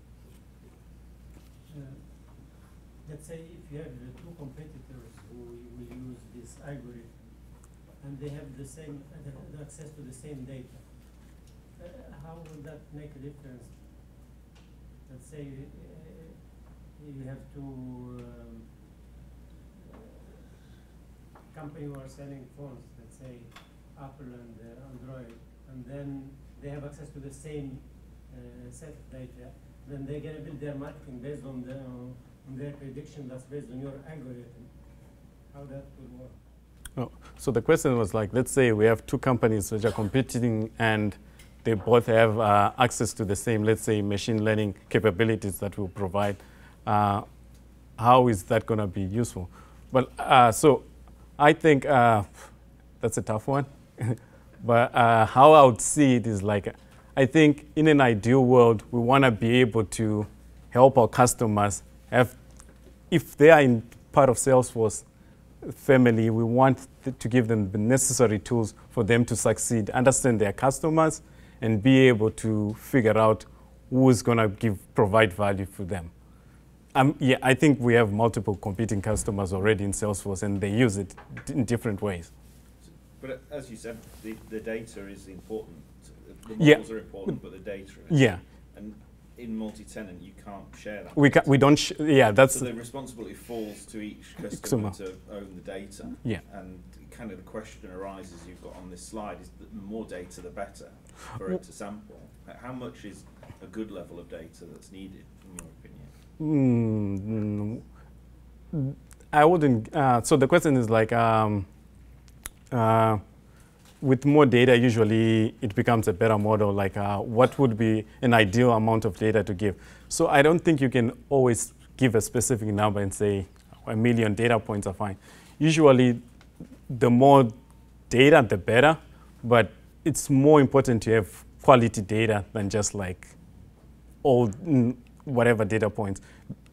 Uh, Let's say if you have two competitors who will use this algorithm, and they have the same, the- access to the same data, uh, how will that make a difference let's say uh, you have two um, uh, who are selling phones, let's say Apple and uh, Android, and then they have access to the same uh, set of data, then they're gonna build their marketing based on the on their prediction that's based on your algorithm. How that will work? Oh, so the question was like, let's say we have two companies which are competing and they both have uh, access to the same, let's say, machine learning capabilities that we provide. Uh, how is that going to be useful? Well, uh, so I think uh, that's a tough one. but uh, how I would see it is like, I think in an ideal world, we want to be able to help our customers have, if they are in part of Salesforce, family, we want to give them the necessary tools for them to succeed, understand their customers, and be able to figure out who's going to give provide value for them. Um, yeah, I think we have multiple competing customers already in Salesforce, and they use it in different ways. But uh, as you said, the, the data is important. The Yeah. models are important, but the data is. Yeah, And in multi-tenant, you can't share that. we ca- we don't. Sh- yeah, that's So the responsibility falls to each Customer. customer to own the data. Yeah. And kind of the question arises you've got on this slide is that the more data, the better for it to sample. How much is a good level of data that's needed, in your opinion? Mm, I wouldn't. Uh, so the question is like, um, uh, with more data, usually it becomes a better model. Like, uh, what would be an ideal amount of data to give? So I don't think you can always give a specific number and say a million data points are fine. Usually, the more data, the better. But it's more important to have quality data than just like all mm, whatever data points.